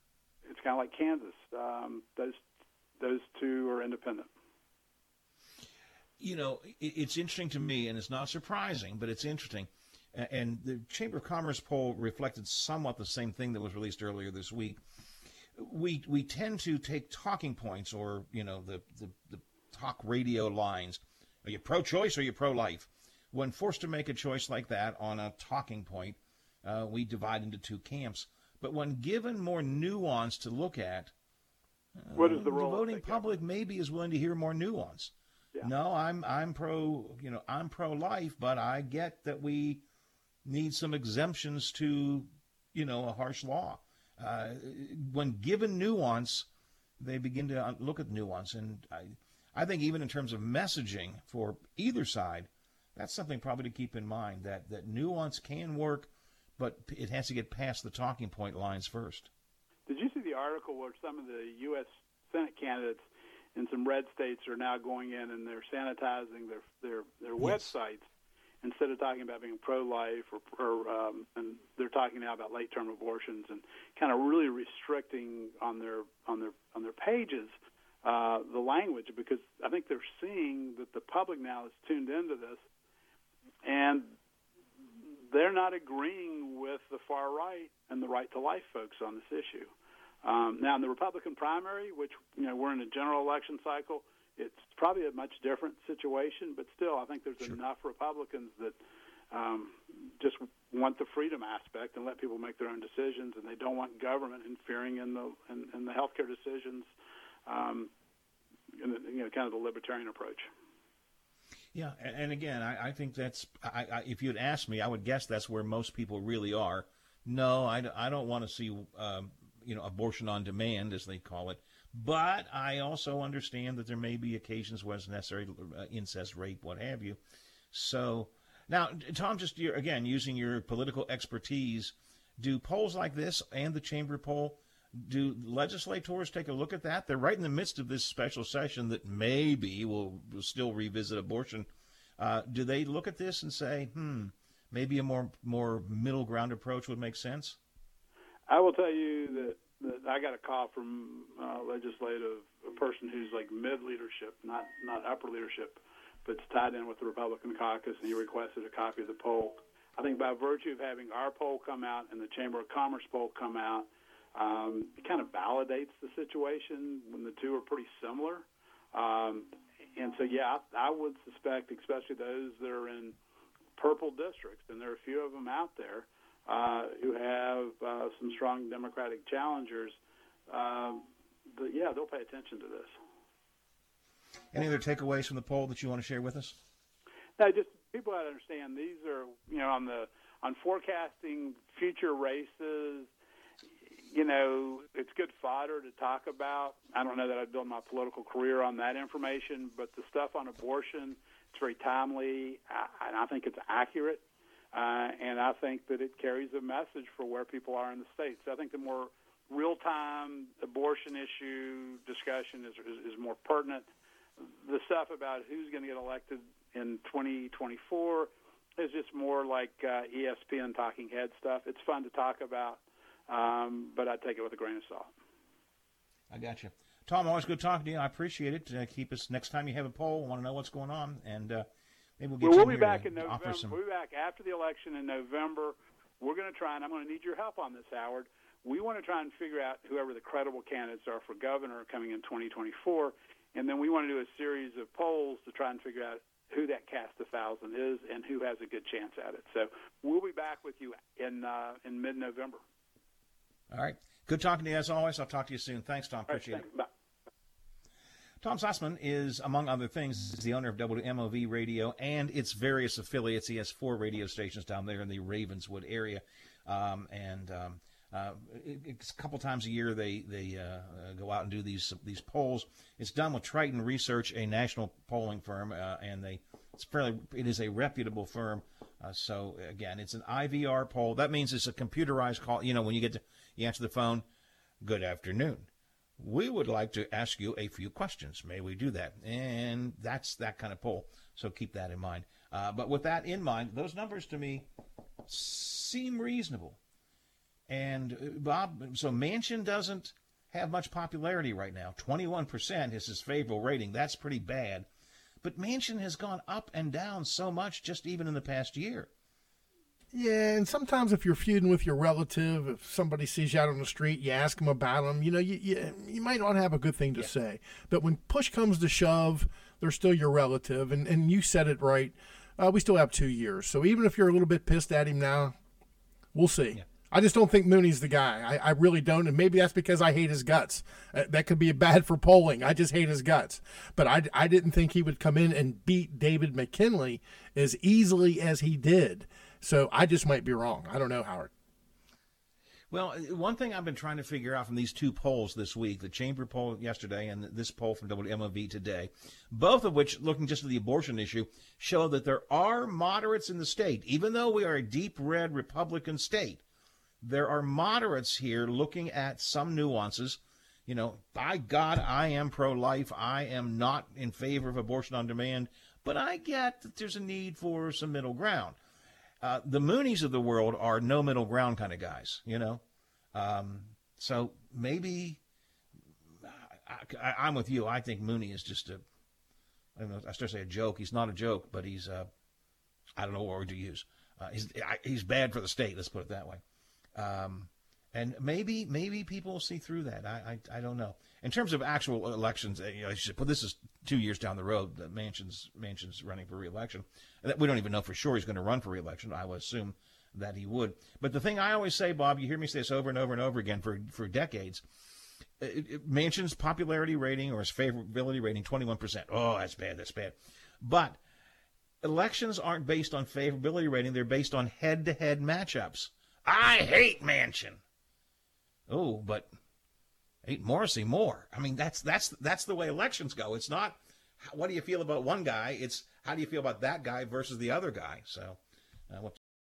it's kind of like Kansas. Um, those those two are independent. You know, it's interesting to me, and it's not surprising, but it's interesting. And the Chamber of Commerce poll reflected somewhat the same thing that was released earlier this week we we tend to take talking points or you know the, the, the talk radio lines. Are you pro-choice or are you pro-life? When forced to make a choice like that on a talking point, uh, we divide into two camps. But when given more nuance to look at, uh, what is the, role the voting public maybe is willing to hear more nuance. Yeah. No, I'm I'm pro you know I'm pro life, but I get that we need some exemptions to you know a harsh law uh, when given nuance, they begin to look at nuance. And I, I think even in terms of messaging for either side, that's something probably to keep in mind that, that nuance can work, but it has to get past the talking point lines first. Did you see the article where some of the U.S. Senate candidates in some red states are now going in and they're sanitizing their their, their yes. websites instead of talking about being pro-life or, or um, and they're talking now about late-term abortions and kind of really restricting on their on their on their pages uh, the language because I think they're seeing that the public now is tuned into this and they're not agreeing with the far right and the right to life folks on this issue. Um, now, in the Republican primary, which you know we're in a general election cycle, it's probably a much different situation. But still, I think there's sure. enough Republicans that um, just want the freedom aspect and let people make their own decisions, and they don't want government interfering in the in, in the healthcare decisions. Um, in the, you know, kind of the libertarian approach. Yeah, and, and again, I, I, think that's. I, I, if you'd asked me, I would guess that's where most people really are. No, I, I don't want to see, um, you know, abortion on demand, as they call it. But I also understand that there may be occasions where it's necessary, uh, incest, rape, what have you. So now, Tom, just again using your political expertise, do polls like this and the chamber poll do legislators take a look at that? They're right in the midst of this special session that maybe will still revisit abortion. Uh, do they look at this and say, hmm, maybe a more more middle ground approach would make sense? I will tell you that I got a call from a legislative a person who's like mid leadership, not not upper leadership, but it's tied in with the Republican caucus, and he requested a copy of the poll. I think by virtue of having our poll come out and the Chamber of Commerce poll come out, um, it kind of validates the situation when the two are pretty similar. Um, and so, yeah, I, I would suspect, especially those that are in purple districts, and there are a few of them out there uh, who have uh, some strong Democratic challengers. Uh, but yeah, they'll pay attention to this. Any other takeaways from the poll that you want to share with us? No, just people ought to understand these are you know on the on forecasting future races you know, it's good fodder to talk about. I don't know that I'd build my political career on that information, but the stuff on abortion, it's very timely, and I think it's accurate. Uh, and I think that it carries a message for where people are in the states. I think the more real-time abortion issue discussion is, is, is more pertinent. The stuff about who's going to get elected in 2024 is just more like uh, ESPN talking head stuff. It's fun to talk about um, but I take it with a grain of salt. I got you. Tom, always good talking to you. I appreciate it. Uh, keep us next time you have a poll. I want to know what's going on, and uh, maybe we'll get well, we'll be back in November. Some... We'll be back after the election in November. We're going to try, and I'm going to need your help on this, Howard. We want to try and figure out whoever the credible candidates are for governor coming in 2024, and then we want to do a series of polls to try and figure out who that cast of thousand is and who has a good chance at it. So we'll be back with you in uh, in mid-November. All right. Good talking to you as always. I'll talk to you soon. Thanks, Tom. Appreciate right, it. Bye. Tom Susman is, among other things, the owner of WMOV Radio and its various affiliates. He has four radio stations down there in the Ravenswood area, um, and um, uh, a couple times a year they they uh, go out and do these these polls. It's done with Triton Research, a national polling firm, uh, and they it's fairly it is a reputable firm. Uh, so again, it's an IVR poll. That means it's a computerized call. You know, when you get to you answer the phone. Good afternoon. We would like to ask you a few questions. May we do that? And that's that kind of poll. So keep that in mind. Uh, but with that in mind, those numbers to me seem reasonable. And uh, Bob, so Manchin doesn't have much popularity right now. 21% is his favorable rating. That's pretty bad. But Manchin has gone up and down so much just even in the past year. Yeah, and sometimes if you're feuding with your relative, if somebody sees you out on the street, you ask them about them. You know, you you, you might not have a good thing to yeah. say. But when push comes to shove, they're still your relative, and and you said it right. Uh, we still have two years, so even if you're a little bit pissed at him now, we'll see. Yeah. I just don't think Mooney's the guy. I, I, really don't, and maybe that's because I hate his guts. Uh, that could be bad for polling. I just hate his guts. But I, I didn't think he would come in and beat David McKinley as easily as he did. So I just might be wrong. I don't know, Howard. Well, one thing I've been trying to figure out from these two polls this week, the chamber poll yesterday and this poll from WMOV today, both of which, looking just at the abortion issue, show that there are moderates in the state. Even though we are a deep red Republican state, there are moderates here looking at some nuances. You know, by God, I am pro life. I am not in favor of abortion on demand, but I get that there's a need for some middle ground. Uh, the Moonies of the world are no middle ground kind of guys, you know. Um, so maybe I, am with you. I think Mooney is just a. I don't know. I start to say a joke. He's not a joke, but he's. Uh, I don't know what word to use. Uh, he's he's bad for the state. Let's put it that way. Um, and maybe maybe people will see through that. I I, I don't know. In terms of actual elections, uh, you know, I should put this is two years down the road. The Manchin's Manchin's running for reelection. We don't even know for sure he's going to run for reelection. I would assume that he would. But the thing I always say, Bob, you hear me say this over and over and over again for for decades. Uh, Manchin's popularity rating or his favorability rating, 21%. Oh, that's bad. That's bad. But elections aren't based on favorability rating. They're based on head to head matchups. I hate Manchin. Oh, but hate Morrisey more. I mean, that's that's that's the way elections go. It's not what do you feel about one guy. It's how do you feel about that guy versus the other guy. So, uh,